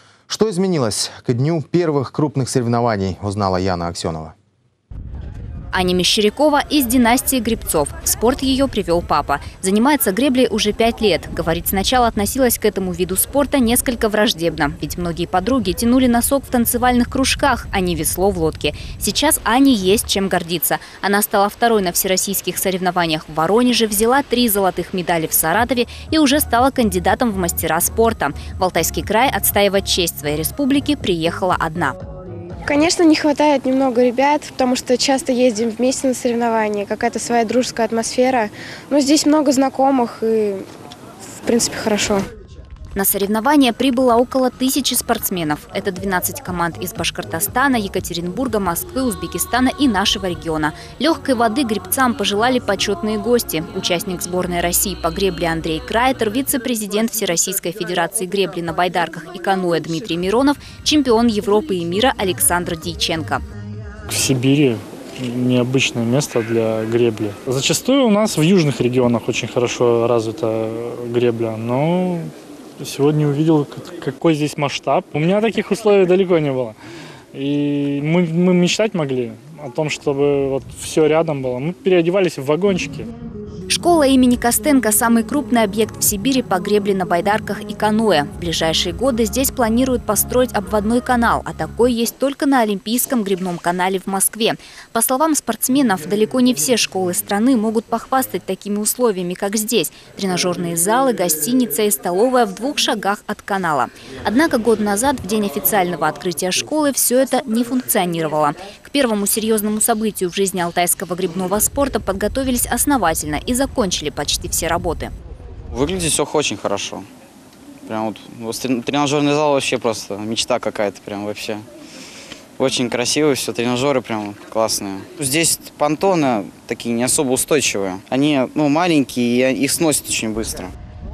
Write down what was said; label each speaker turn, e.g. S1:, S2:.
S1: Что изменилось к дню первых крупных соревнований, узнала Яна Аксенова.
S2: Аня Мещерякова из династии Гребцов. Спорт ее привел папа. Занимается греблей уже пять лет. Говорит, сначала относилась к этому виду спорта несколько враждебно. Ведь многие подруги тянули носок в танцевальных кружках, а не весло в лодке. Сейчас Ане есть чем гордиться. Она стала второй на всероссийских соревнованиях в Воронеже, взяла три золотых медали в Саратове и уже стала кандидатом в мастера спорта. В Алтайский край отстаивать честь своей республики приехала одна.
S3: Конечно, не хватает немного ребят, потому что часто ездим вместе на соревнования, какая-то своя дружеская атмосфера. Но здесь много знакомых и, в принципе, хорошо.
S2: На соревнования прибыло около тысячи спортсменов. Это 12 команд из Башкортостана, Екатеринбурга, Москвы, Узбекистана и нашего региона. Легкой воды гребцам пожелали почетные гости. Участник сборной России по гребле Андрей Крайтер, вице-президент Всероссийской Федерации гребли на байдарках и каноэ Дмитрий Миронов, чемпион Европы и мира Александр Дьяченко.
S4: В Сибири необычное место для гребли. Зачастую у нас в южных регионах очень хорошо развита гребля, но Сегодня увидел, какой здесь масштаб. У меня таких условий далеко не было. И мы, мы мечтать могли о том, чтобы вот все рядом было. Мы переодевались в вагончики.
S2: Школа имени Костенко – самый крупный объект в Сибири по гребле на байдарках и каноэ. В ближайшие годы здесь планируют построить обводной канал, а такой есть только на Олимпийском гребном канале в Москве. По словам спортсменов, далеко не все школы страны могут похвастать такими условиями, как здесь. Тренажерные залы, гостиница и столовая в двух шагах от канала. Однако год назад, в день официального открытия школы, все это не функционировало. Первому серьезному событию в жизни алтайского гребного спорта подготовились основательно и закончили почти все работы.
S5: Выглядит все очень хорошо. Прям вот тренажерный зал вообще просто мечта какая-то прям вообще. Очень красиво все, тренажеры прям классные. Здесь понтоны такие не особо устойчивые. Они ну, маленькие и их сносят очень быстро.